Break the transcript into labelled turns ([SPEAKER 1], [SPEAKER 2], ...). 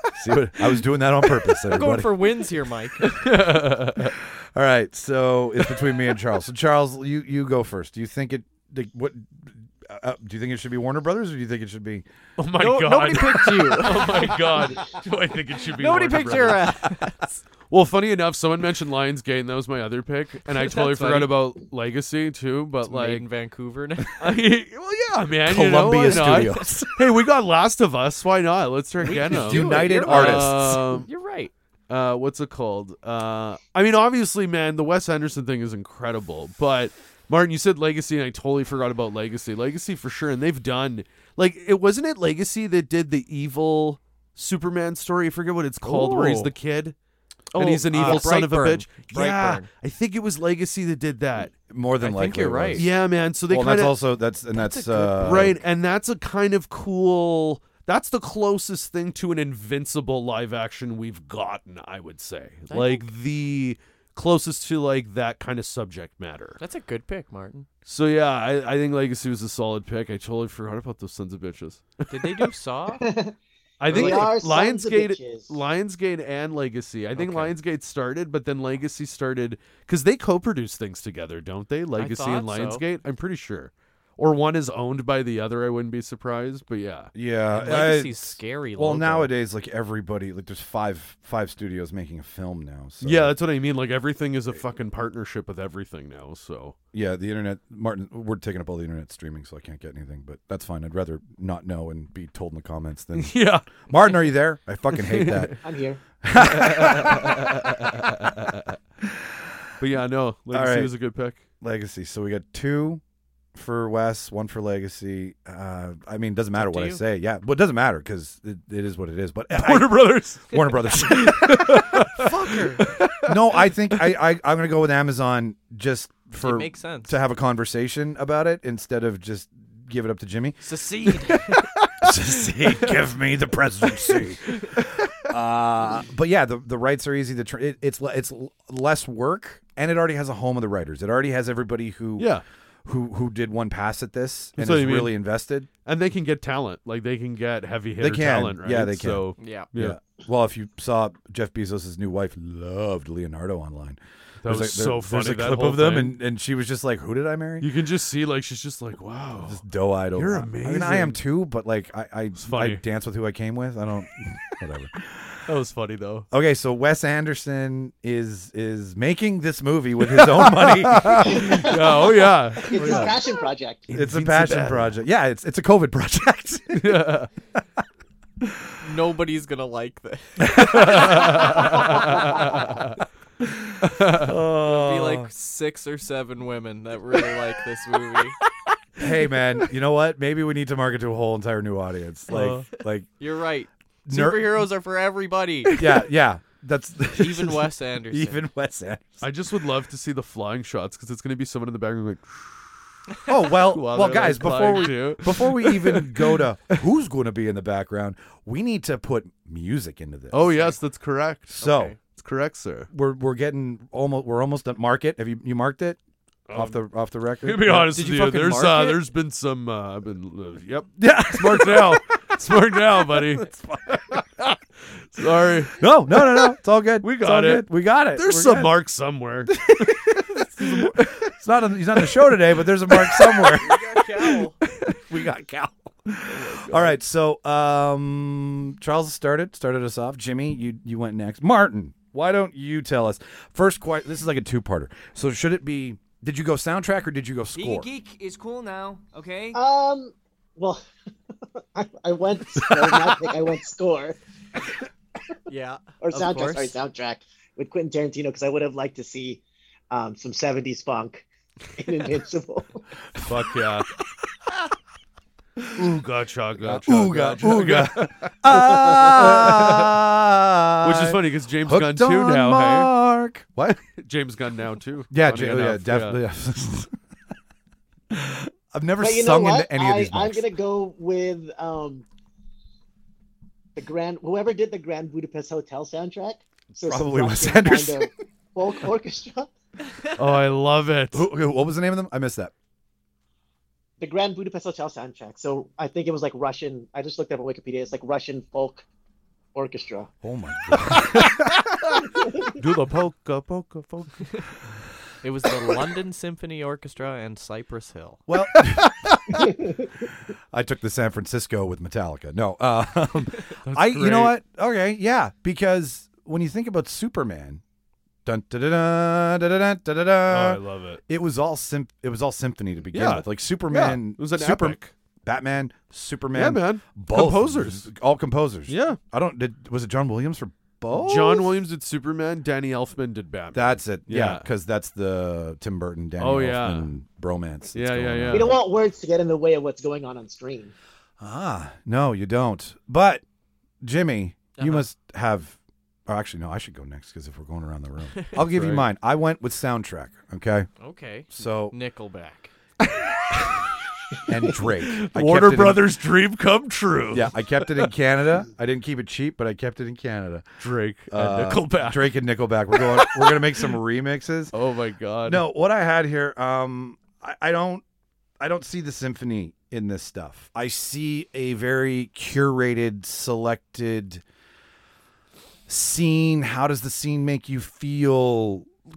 [SPEAKER 1] See what, I was doing that on purpose.
[SPEAKER 2] I'm going
[SPEAKER 1] Everybody.
[SPEAKER 2] for wins here, Mike.
[SPEAKER 1] All right. So it's between me and Charles. So Charles, you you go first. Do you think it? the- What? Uh, uh, do you think it should be Warner Brothers, or do you think it should be?
[SPEAKER 3] Oh my
[SPEAKER 2] No-
[SPEAKER 3] god.
[SPEAKER 2] nobody picked you.
[SPEAKER 3] oh my god. Do I think it should be
[SPEAKER 2] Nobody
[SPEAKER 3] Warner
[SPEAKER 2] picked
[SPEAKER 3] Brothers?
[SPEAKER 2] your uh, ass.
[SPEAKER 3] Well, funny enough, someone mentioned Lionsgate, and that was my other pick, and I totally
[SPEAKER 2] That's
[SPEAKER 3] forgot
[SPEAKER 2] funny.
[SPEAKER 3] about Legacy too. But
[SPEAKER 2] Made
[SPEAKER 3] like,
[SPEAKER 2] in Vancouver. now.
[SPEAKER 3] I- well, yeah, man,
[SPEAKER 1] Columbia
[SPEAKER 3] you know, why not?
[SPEAKER 1] Studios.
[SPEAKER 3] hey, we got Last of Us. Why not? Let's try again.
[SPEAKER 2] could
[SPEAKER 3] though.
[SPEAKER 2] do it.
[SPEAKER 1] United
[SPEAKER 2] You're right.
[SPEAKER 1] Artists.
[SPEAKER 3] Um,
[SPEAKER 2] You're right.
[SPEAKER 3] uh, what's it called? Uh, I mean, obviously, man, the Wes Anderson thing is incredible. But Martin, you said Legacy, and I totally forgot about Legacy. Legacy for sure, and they've done like it wasn't it Legacy that did the evil Superman story. I forget what it's called, where he's
[SPEAKER 2] Oh.
[SPEAKER 3] the kid.
[SPEAKER 2] Oh,
[SPEAKER 3] and he's an
[SPEAKER 2] uh,
[SPEAKER 3] evil son of a
[SPEAKER 2] Brightburn.
[SPEAKER 3] bitch. Yeah,
[SPEAKER 2] Brightburn.
[SPEAKER 3] I think it was Legacy that did that.
[SPEAKER 1] More than
[SPEAKER 2] I
[SPEAKER 1] likely,
[SPEAKER 2] think you're
[SPEAKER 1] it was.
[SPEAKER 2] right.
[SPEAKER 3] Yeah, man. So they
[SPEAKER 1] Well,
[SPEAKER 3] kind
[SPEAKER 1] that's
[SPEAKER 3] of
[SPEAKER 1] also that's and that's, uh,
[SPEAKER 3] right, and that's a kind of cool. That's the closest thing to an invincible live action we've gotten, I would say. like the closest to like that kind of subject matter.
[SPEAKER 2] That's a good pick, Martin.
[SPEAKER 3] So yeah, I, I think Legacy was a solid pick. I totally forgot about those sons of bitches.
[SPEAKER 2] Did they do Saw?
[SPEAKER 3] I think
[SPEAKER 4] They are sons of
[SPEAKER 3] Lionsgate,
[SPEAKER 4] bitches.
[SPEAKER 3] Lionsgate, and Legacy. I think
[SPEAKER 2] Okay.
[SPEAKER 3] Lionsgate started, but then Legacy started because they co-produce things together, don't they? Legacy and
[SPEAKER 2] thought so.
[SPEAKER 3] Lionsgate. I'm pretty sure, or one is owned by the other. I wouldn't be surprised, but yeah.
[SPEAKER 1] Yeah,
[SPEAKER 2] Legacy's
[SPEAKER 1] I-
[SPEAKER 2] scary.
[SPEAKER 1] Well,
[SPEAKER 2] logo.
[SPEAKER 1] nowadays, like everybody, like there's five five studios making a film now. So.
[SPEAKER 3] Yeah, that's what I mean. Like everything is a fucking partnership with everything now. So
[SPEAKER 1] yeah. The internet, Martin, we're taking up all the internet streaming, so I can't get anything. But that's fine. I'd rather not know and be told in the comments than
[SPEAKER 3] yeah,
[SPEAKER 1] Martin. Are you there? I fucking hate that.
[SPEAKER 4] I'm here.
[SPEAKER 3] but yeah, no, Legacy
[SPEAKER 1] right.
[SPEAKER 3] was a good pick.
[SPEAKER 1] Legacy. So we got two for Wes, one for Legacy. Uh, I mean, doesn't matter
[SPEAKER 2] to
[SPEAKER 1] what I
[SPEAKER 2] you.
[SPEAKER 1] say. Yeah, but it doesn't matter because it, it is what it is. But I-
[SPEAKER 3] Warner Brothers.
[SPEAKER 1] Warner Brothers. no, I think I, I I'm gonna go with Amazon just for
[SPEAKER 2] it makes sense.
[SPEAKER 1] to have a conversation about it instead of just give it up to Jimmy.
[SPEAKER 2] Secede.
[SPEAKER 1] Secede, give me the presidency. uh, but yeah, the, the rights are easy to. Tr- it, it's le- it's l- less work, and it already has a home of the writers. It already has everybody who
[SPEAKER 3] Yeah,
[SPEAKER 1] who who did one pass at this and
[SPEAKER 3] That's what
[SPEAKER 1] is
[SPEAKER 3] I mean.
[SPEAKER 1] really invested.
[SPEAKER 3] and they can get talent. Like they can get heavy hitter
[SPEAKER 1] They can.
[SPEAKER 3] talent. Right?
[SPEAKER 1] Yeah, they can.
[SPEAKER 3] So
[SPEAKER 2] yeah.
[SPEAKER 3] yeah,
[SPEAKER 1] Well, if you saw Jeff Bezos' new wife loved Leonardo online.
[SPEAKER 3] That
[SPEAKER 1] There's
[SPEAKER 3] was
[SPEAKER 1] a-
[SPEAKER 3] so
[SPEAKER 1] There's
[SPEAKER 3] funny,
[SPEAKER 1] a
[SPEAKER 3] that
[SPEAKER 1] clip
[SPEAKER 3] whole
[SPEAKER 1] of them,
[SPEAKER 3] thing.
[SPEAKER 1] and, and she was just like, "Who did I marry?"
[SPEAKER 3] you can just see like she's just like wow.
[SPEAKER 1] just doe-eyed. over-
[SPEAKER 3] You're
[SPEAKER 1] I mean, I am
[SPEAKER 3] amazing.
[SPEAKER 1] too, but like, I I, I
[SPEAKER 3] funny.
[SPEAKER 1] dance with who I came with. I don't. Whatever.
[SPEAKER 3] That was funny though.
[SPEAKER 1] Okay, so Wes Anderson is is making this movie with his own money.
[SPEAKER 3] Yeah, oh yeah.
[SPEAKER 4] It's a passion project.
[SPEAKER 1] it's a passion project. Yeah, it's it's a COVID project.
[SPEAKER 2] Nobody's gonna like this. It'll
[SPEAKER 1] Oh.
[SPEAKER 2] be like six or seven women that really like this movie.
[SPEAKER 1] hey man, you know what? Maybe we need to market to a whole entire new audience. Like
[SPEAKER 2] Uh-huh.
[SPEAKER 1] like
[SPEAKER 2] You're right.
[SPEAKER 1] Ner-
[SPEAKER 2] Superheroes are for everybody,
[SPEAKER 1] yeah, yeah. That's
[SPEAKER 2] even Wes Anderson.
[SPEAKER 1] even Wes Anderson.
[SPEAKER 3] I just would love to see the flying shots because it's gonna be someone in the background like.
[SPEAKER 1] Oh well, well
[SPEAKER 3] While they're,
[SPEAKER 1] guys,
[SPEAKER 3] like,
[SPEAKER 1] before
[SPEAKER 3] flying
[SPEAKER 1] we
[SPEAKER 3] too.
[SPEAKER 1] before we even go to who's going to be in the background, we need to put music into this.
[SPEAKER 3] Oh yes, that's correct.
[SPEAKER 1] so
[SPEAKER 3] That's correct, sir.
[SPEAKER 1] we're we're getting almost we're almost at market. Have you you marked it off the off the record?
[SPEAKER 3] Um, To be honest
[SPEAKER 2] Did
[SPEAKER 3] with
[SPEAKER 2] you
[SPEAKER 3] you,
[SPEAKER 2] fucking
[SPEAKER 3] there's
[SPEAKER 2] mark
[SPEAKER 3] uh,
[SPEAKER 2] it?
[SPEAKER 3] there's been some. Uh, I've been uh, yep.
[SPEAKER 1] Yeah.
[SPEAKER 3] Smart now. Smart now, buddy. Sorry.
[SPEAKER 1] No, no, no, no. It's all good.
[SPEAKER 3] We
[SPEAKER 1] It's all
[SPEAKER 3] got it.
[SPEAKER 1] good. We got it.
[SPEAKER 3] There's
[SPEAKER 1] We're
[SPEAKER 3] some
[SPEAKER 1] good.
[SPEAKER 3] mark somewhere.
[SPEAKER 1] It's not on, he's not on the show today, but there's a mark somewhere.
[SPEAKER 2] Cal.
[SPEAKER 1] we got Cal. All right, so um, Charles started started us off. Jimmy, you you went next. Martin, why don't you tell us first? Quite this is like a two parter. So should it be? Did you go soundtrack or did you go
[SPEAKER 5] Being
[SPEAKER 1] score?
[SPEAKER 5] a geek is cool now, okay?
[SPEAKER 4] Um, well, I, I went. Score, not pick, I went score
[SPEAKER 2] Yeah.
[SPEAKER 4] or
[SPEAKER 2] Of
[SPEAKER 4] soundtrack.
[SPEAKER 2] course.
[SPEAKER 4] Sorry, soundtrack with Quentin Tarantino because I would have liked to see um, some '70s funk in Invincible.
[SPEAKER 3] Fuck yeah. Ooh, gotcha, gotcha.
[SPEAKER 1] Ooga, ooga, ah,
[SPEAKER 3] Which is funny because James
[SPEAKER 1] Hooked
[SPEAKER 3] Gunn too
[SPEAKER 1] on
[SPEAKER 3] now, hey?
[SPEAKER 1] Mark. What?
[SPEAKER 3] James Gunn now too.
[SPEAKER 1] Yeah,
[SPEAKER 3] Funny
[SPEAKER 1] J-
[SPEAKER 3] enough,
[SPEAKER 1] yeah, definitely. I've never
[SPEAKER 4] But you know
[SPEAKER 1] sung
[SPEAKER 4] what?
[SPEAKER 1] into any of
[SPEAKER 4] I,
[SPEAKER 1] these.
[SPEAKER 4] I'm
[SPEAKER 1] marks.
[SPEAKER 4] gonna go with um, the Grand. Whoever did the Grand Budapest Hotel soundtrack. So some
[SPEAKER 1] Probably
[SPEAKER 4] rock
[SPEAKER 1] Wes
[SPEAKER 4] and
[SPEAKER 1] Anderson.
[SPEAKER 4] Kind of folk orchestra.
[SPEAKER 3] Oh, I love it.
[SPEAKER 1] Who- who- what was the name of them? I missed that.
[SPEAKER 4] the Grand Budapest Hotel soundtrack. So I think it was like Russian. I just looked up on Wikipedia. It's like Russian folk orchestra.
[SPEAKER 1] Oh my god.
[SPEAKER 3] Do the polka, polka, polka.
[SPEAKER 2] It was the London Symphony Orchestra and Cypress Hill.
[SPEAKER 1] Well, I took the San Francisco with Metallica. No, uh, I. You know what?
[SPEAKER 3] great.
[SPEAKER 1] Okay, yeah, because when you think about Superman, dun da da da da da da da
[SPEAKER 3] Oh, I
[SPEAKER 1] da.
[SPEAKER 3] love it.
[SPEAKER 1] It was all symp- It was all symphony to begin
[SPEAKER 3] Yeah.
[SPEAKER 1] with. Like Superman,
[SPEAKER 3] Yeah, it was an
[SPEAKER 1] Super-
[SPEAKER 3] epic.
[SPEAKER 1] Batman, Superman,
[SPEAKER 3] Yeah, man.
[SPEAKER 1] both
[SPEAKER 3] Composers.
[SPEAKER 1] all composers.
[SPEAKER 3] Yeah.
[SPEAKER 1] I don't. Did, was it John Williams for both?
[SPEAKER 3] John Williams did Superman. Danny Elfman did Batman.
[SPEAKER 1] That's it. Yeah,
[SPEAKER 3] Yeah.
[SPEAKER 1] because that's the Tim Burton, Danny
[SPEAKER 3] Oh, yeah.
[SPEAKER 1] Elfman bromance. that's
[SPEAKER 3] Yeah,
[SPEAKER 1] going
[SPEAKER 3] yeah,
[SPEAKER 1] on.
[SPEAKER 3] yeah.
[SPEAKER 4] We don't want words to get in the way of what's going on on screen.
[SPEAKER 1] Ah, no, you don't. But Jimmy, you
[SPEAKER 3] Uh-huh.
[SPEAKER 1] must have. Or actually, no, I should go next because if we're going around the room, I'll give you
[SPEAKER 3] Right.
[SPEAKER 1] mine. I went with soundtrack. Okay,
[SPEAKER 2] Okay.
[SPEAKER 1] so
[SPEAKER 2] Nickelback.
[SPEAKER 1] and Drake. I kept
[SPEAKER 3] Warner
[SPEAKER 1] it in-
[SPEAKER 3] Brothers' dream come true.
[SPEAKER 1] yeah, I kept it in Canada. I didn't keep it cheap, but I kept it in Canada.
[SPEAKER 3] Drake and
[SPEAKER 1] Uh,
[SPEAKER 3] Nickelback.
[SPEAKER 1] Drake and Nickelback. We're going. we're gonna make some remixes.
[SPEAKER 3] Oh my god.
[SPEAKER 1] No, what I had here, um, I, I don't, I don't see the symphony in this stuff. I see a very curated, selected scene. How does the scene make you feel?